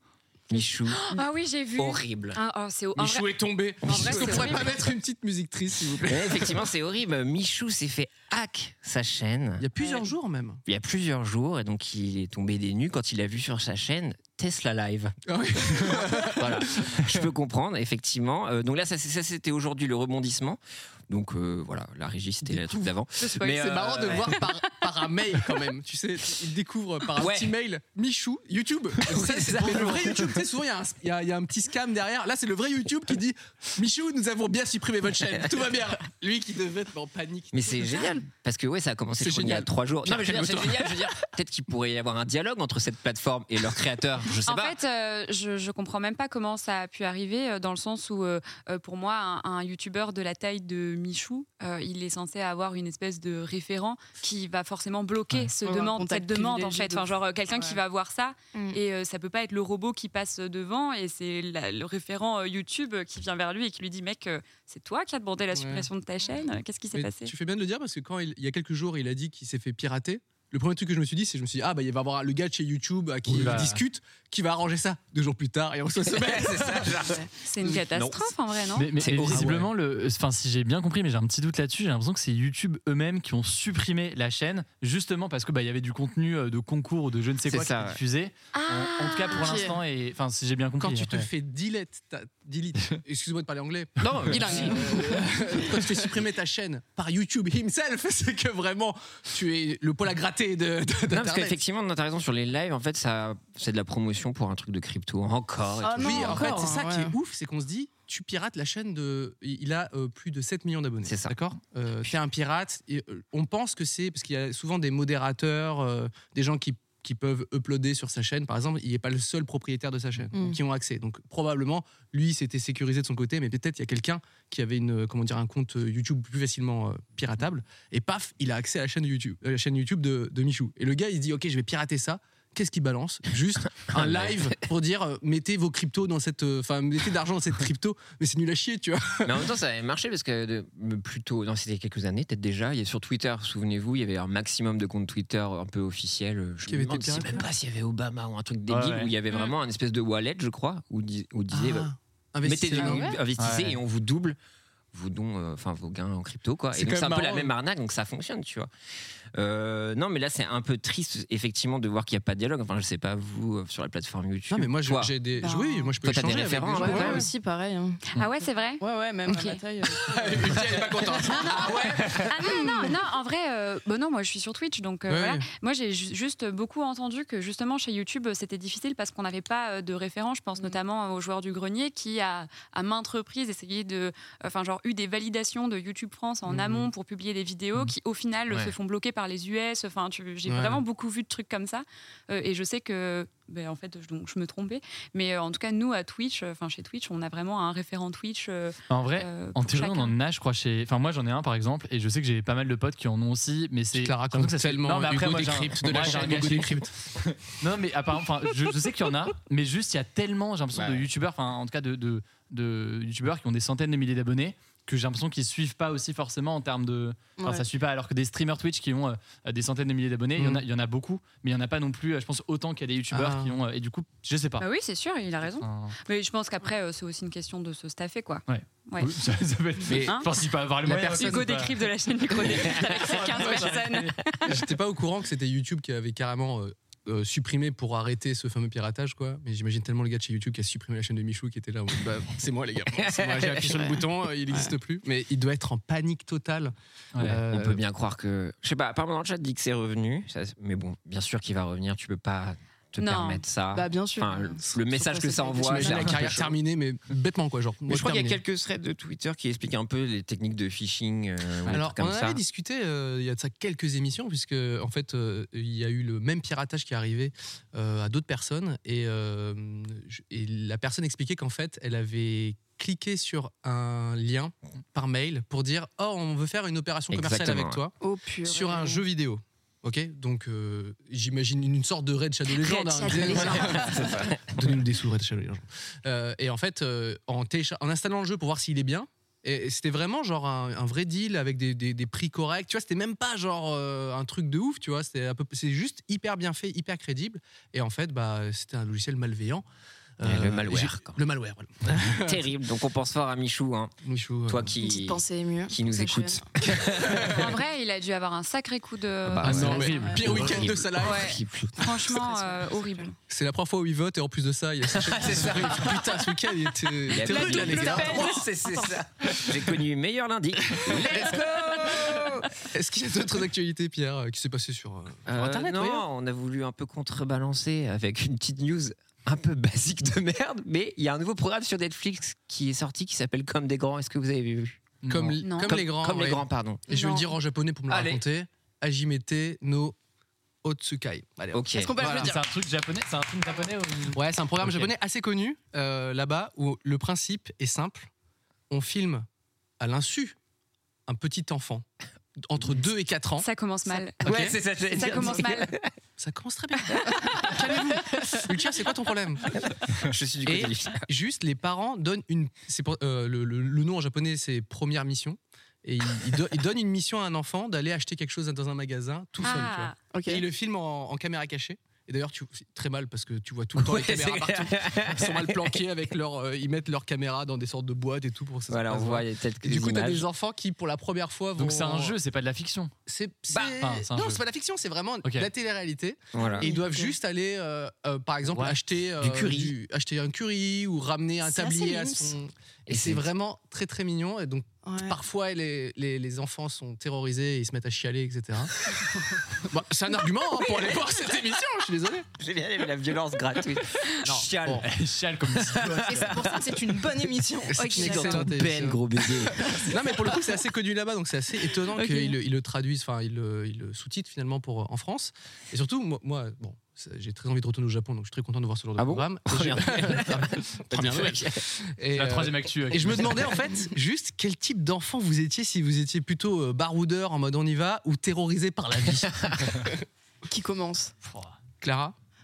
Michou, Ah oui, j'ai vu. horrible. Ah, ah, c'est en vrai- Michou est tombé. En vrai, Est-ce qu'on c'est pourrait pas horrible. mettre une petite musique triste, s'il vous plaît Ouais, effectivement, c'est horrible. Michou s'est fait hack sa chaîne Il y a plusieurs jours même. il y a plusieurs jours et donc il est tombé des nues quand il a vu sur sa chaîne Tesla Live. Ah oui. voilà, je peux comprendre, effectivement. Euh, donc là, ça, c'est- ça, c'était aujourd'hui le rebondissement. Donc euh, voilà, la régie, c'était la truc d'avant. ce spoil. Mais, C'est euh, marrant de ouais. voir par, par un mail quand même. Tu sais, il découvre par un Ouais. petit mail Michou, YouTube. Ça, c'est ça. mais le vrai YouTube. Tu sais, souvent, il y, a un- il y a- il y a un petit scam derrière. Là, c'est le vrai YouTube qui dit Michou, nous avons bien supprimé votre chaîne. Tout va bien. Lui qui devait être en panique. Mais c'est génial parce que ouais, ça a commencé C'est je crois, il y a génial. trois jours. Non, mais je veux dire, c'est Calme-toi. génial. Je veux dire, peut-être qu'il pourrait y avoir un dialogue entre cette plateforme et leur créateur. Je sais En pas. fait, euh, je, je comprends même pas comment ça a pu arriver, euh, dans le sens où, euh, euh, pour moi, un, un youtubeur de la taille de Michou, euh, il est censé avoir une espèce de référent qui va forcément bloquer ce Ouais, un demande, contact cette demande, en privilégié fait. de Enfin, genre, euh, quelqu'un Ouais. qui va voir ça, Mm. et euh, ça peut pas être le robot qui passe devant, et c'est la- le référent euh, YouTube qui vient vers lui et qui lui dit Mec, euh, c'est toi qui as demandé la Ouais. suppression de ta chaîne euh, Qu'est-ce qui s'est Mais passé Tu fais bien de le dire parce que quand il, il y a quelques jours, il a dit qu'il s'est fait pirater. Le premier truc que je me suis dit, c'est je me suis dit, ah bah il va y avoir le gars de chez YouTube à qui Oui, il bah. discute, qui va arranger ça deux jours plus tard et on se mail. C'est ça, genre. C'est une catastrophe, en vrai, non Mais, mais- C'est mais horrible. visiblement, le, enfin, si j'ai bien compris, mais j'ai un petit doute là-dessus, j'ai l'impression que c'est YouTube eux-mêmes qui ont supprimé la chaîne, justement parce que bah, il y avait du contenu euh, de concours ou de je ne sais C'est quoi qui ça, était ouais. diffusé. en, en tout cas, pour ok. l'instant, et enfin, si j'ai bien compris. Quand tu te après. fais delete, ta- delete, excuse-moi de parler anglais, Non, Il a rien. Quand tu fais supprimer ta chaîne par YouTube himself, c'est que vraiment tu es le poil à gratter de, de- Non, parce d'Internet. qu'effectivement, non, t'as raison sur les lives. En fait, ça, c'est de la promotion pour un truc de crypto encore. et Ah tout. non, oui, en fait, encore, c'est ça hein, qui ouais. est ouf, c'est qu'on se dit, tu pirates la chaîne de. Il a euh, plus de 7 millions d'abonnés. C'est ça. D'accord Euh, T'es un pirate. Et, euh, on pense que c'est. Parce qu'il y a souvent des modérateurs, euh, des gens qui, qui peuvent uploader sur sa chaîne. Par exemple, il n'est pas le seul propriétaire de sa chaîne Mm. qui ont accès. Donc probablement, lui, c'était sécurisé de son côté, mais peut-être il y a quelqu'un qui avait une, euh, comment dire, un compte euh, YouTube plus facilement euh, piratable. Et paf, il a accès à la chaîne YouTube, euh, la chaîne YouTube de, de Michou. Et le gars, il se dit, OK, je vais pirater ça. Qu'est-ce qu'il balance Juste un live pour dire euh, mettez vos cryptos dans cette. euh, Enfin, mettez d'argent dans cette crypto, mais c'est nul à chier, tu vois. Mais en même temps, ça avait marché parce que de, mais plutôt, non, c'était quelques années, peut-être déjà. Il y a sur Twitter, souvenez-vous, il y avait un maximum de comptes Twitter un peu officiels. euh, Je Qui ne me avait été demande, je sais piratés. même pas s'il y avait Obama ou un truc débile Ouais. où il y avait Mm. vraiment un espèce de wallet, je crois, où, dis- où disait Ah, bah, mettez, Investissez des- dans- investissez Ouais. et on vous double vos dons, euh, enfin vos gains en crypto, quoi. C'est Et donc quand c'est un même peu la marrant. hein. même arnaque, donc ça fonctionne, tu vois. Euh, non, mais là c'est un peu triste, effectivement, de voir qu'il n'y a pas de dialogue. Enfin, je sais pas vous euh, sur la plateforme YouTube. Non, mais moi, je- toi. j'ai des. Ben, Oui, moi, je peux toi, t'as des échanger avec référents, gens. ouais, Ouais, ouais. ouais, aussi, pareil. hein. Ah ouais, c'est vrai Ouais, ouais, même Ok. à la taille. euh, Ulti, elle est pas contente. Ah non, non, non, en vrai, euh, bon, non, moi je suis sur Twitch, donc euh, Ouais. voilà. Moi j'ai ju- juste beaucoup entendu que justement chez YouTube euh, c'était difficile parce qu'on n'avait pas euh, de référent. Je pense notamment aux joueurs du grenier qui, à, à maintes reprises, essayaient de. Enfin, genre, eu des validations de YouTube France en Mmh. Mhm. amont pour publier des vidéos qui, au final, Ouais. se font bloquer par les US. Enfin, tu- j'ai Ouais. vraiment beaucoup vu de trucs comme ça. Euh, et je sais que. ben, en fait, je, donc, je me trompais. Mais euh, en tout cas, nous, à Twitch, euh, enfin chez Twitch, on a vraiment un référent Twitch. euh, En vrai, euh, en pour théorie, on chacun. en a, je crois, chez. Enfin, moi, j'en ai un par exemple, et je sais que j'ai pas mal de potes qui en ont aussi, mais c'est. Tu te la surtout racontes que ça se- tellement. Non, mais après, Hugo moi, j'ai un- décrypte de la moi, j'ai un chaîne gars Hugo chez- décrypte. Non, mais apparemment, enfin, je, je sais qu'il y en a, mais juste il y a tellement, j'ai l'impression, de youtubeurs, enfin, en tout cas, de, de, de youtubeurs qui ont des centaines de milliers d'abonnés, que j'ai l'impression qu'ils suivent pas aussi forcément en termes de. Enfin, ouais. ça suit pas, alors que des streamers Twitch qui ont euh, des centaines de milliers d'abonnés, il y en a- il y, en a beaucoup, mais il y en a pas non plus, euh, je pense, autant qu'il y a des youtubeurs Ah. qui ont. euh, et du coup, je sais pas. Bah oui, c'est sûr, il a raison. Enfin, Mais je pense qu'après, euh, c'est aussi une question de se staffer, quoi. Ouais. oui, ça, ça peut être. Mais- Enfin, s'il peut avoir les La moyens. personne- c'est Hugo pas- décrypte de la chaîne du grenier avec ses 15 personnes. J'étais pas au courant que c'était YouTube qui avait carrément euh, euh, supprimer pour arrêter ce fameux piratage, quoi. Mais j'imagine tellement le gars de chez YouTube qui a supprimé la chaîne de Michou qui était là. en mode, bah, c'est moi, les gars. C'est moi, j'ai appuyé sur le bouton, euh, il n'existe plus. Mais il doit être en panique totale. Ouais. Euh, On peut bien croire que. Je sais pas, apparemment dans le chat dit que c'est revenu. ça- mais bon, bien sûr qu'il va revenir. Tu peux pas te Non. permettre ça. Bah, bien sûr. Enfin, le- le message pas que cette ça envoie, idée. T'imagines c'est la un carrière peu chaud. terminée, mais bêtement, quoi. Genre, Mais je crois qu'il y a terminée. quelques threads de Twitter qui expliquent un peu les techniques de phishing. euh, ou des Alors, trucs on en comme ça. avait discuté euh, il y a de ça quelques émissions, puisque en fait, euh, il y a eu le même piratage qui est arrivé euh, à d'autres personnes. Et, euh, je- et la personne expliquait qu'en fait, elle avait cliqué sur un lien par mail pour dire Oh, on veut faire une opération commerciale Exactement, avec toi Oh purée. sur euh, un jeu vidéo. Ok, donc euh, j'imagine une sorte de Red Shadow Legends. hein. Shadow Legends. Voilà. Donnez-nous des sous Red Shadow Legends. Euh, et en fait, euh, en, télécha- en installant le jeu pour voir s'il est bien, et c'était vraiment genre un, un vrai deal avec des, des- des prix corrects. Tu vois, c'était même pas genre euh, un truc de ouf, tu vois. C'était à peu- C'est juste hyper bien fait, hyper crédible. Et en fait, bah, c'était un logiciel malveillant. Euh, Et le malware, j'ai- quoi. Le malware, voilà. Terrible. Donc on pense fort à Michou, hein, Michou, euh, toi Une petite qui, pensée émue. qui nous Sachez. écoutes. En vrai, il a dû avoir un sacré coup de. bah, Ah ouais. non, mais Horrible. pire Horrible. week-end de sa life. Horrible. Franchement, euh, horrible. C'est la première fois où il vote et en plus de ça, il y a ce Putain, ce week-end, il était, il Il y a était pas rude, là, les de- gars. C'est c'est ça. J'ai connu meilleur lundi. Let's go. Est-ce qu'il y a d'autres actualités, Pierre, euh, qui s'est passé sur, euh, sur Euh, Internet non, voyons. on a voulu un peu contrebalancer avec une petite news un peu basique de merde, mais il y a un nouveau programme sur Netflix qui est sorti qui s'appelle Comme des grands. Est-ce que vous avez vu comme, Non. comme, Non. les grands. Comme ouais. les grands, pardon. Et je vais le Non. dire en japonais pour me le Allez. raconter. Hajimete no Otsukai. Allez, Ok. Est-ce qu'on peut Voilà. le dire C'est un truc japonais, c'est un film japonais ou- Ouais, c'est un programme Ok. japonais assez connu euh, là-bas où le principe est simple. On filme à l'insu un petit enfant entre 2 et 4 ans. Ça commence mal. Ok. Ouais, c'est ça. j'allais Ça dire. commence mal. Ça commence très bien. Calmez-vous. Lucien, c'est quoi ton problème Je suis du côté Et- du film. Juste, les parents donnent une. c'est pour- euh, le, le- le nom en japonais, c'est première mission. Et ils, ils do- ils donnent une mission à un enfant d'aller acheter quelque chose dans un magasin tout seul. tu vois. Ah, Ok. Et ils le filment en, en caméra cachée. Et d'ailleurs, tu c'est très mal parce que tu vois tout le temps les Ouais, caméras c'est- partout. Ils sont mal planqués avec leur. euh, ils mettent leurs caméras dans des sortes de boîtes et tout pour que ça. se Voilà, on passe voit bien. peut-être que Et du coup, t'as images. des enfants qui, pour la première fois, vont. Donc c'est un jeu, c'est pas de la fiction. C'est. c'est- Bah, enfin, c'est un non, jeu. c'est pas la fiction, c'est vraiment Ok. de la télé-réalité. Voilà. Et ils doivent Ok. juste aller, euh, euh, par exemple, Ouais. acheter, euh, Ah. Du curry. acheter un curry ou ramener un C'est tablier à assez mince. son. Et, Et c'est c'est- vraiment très très mignon. Et donc Ouais. parfois les, les, les enfants sont terrorisés et ils se mettent à chialer, etc. Bah, c'est un argument hein, pour aller voir cette émission. Je suis désolé. J'ai bien aimé la violence gratuite. Non, Chiale. bon. Chial comme ça. Ah. Et c'est pour ça que c'est une bonne émission. C'est Ok, une d'accord. excellente Ben, émission. gros baiser. Non mais pour le coup c'est assez connu là-bas donc c'est assez étonnant Ok. qu'ils le- ils le traduisent, enfin ils le, ils le sous-titrent finalement pour euh, en France. Et surtout moi, moi, bon ça- j'ai très envie de retourner au Japon donc je suis très content de voir ce genre de Ah bon programme. Et je- Première Noël. Première Noël. Et, La euh, troisième actu. Et je me demandais en fait juste quel type d'enfant vous étiez, si vous étiez plutôt euh, baroudeur en mode on y va ou terrorisé par la vie. Qui commence Clara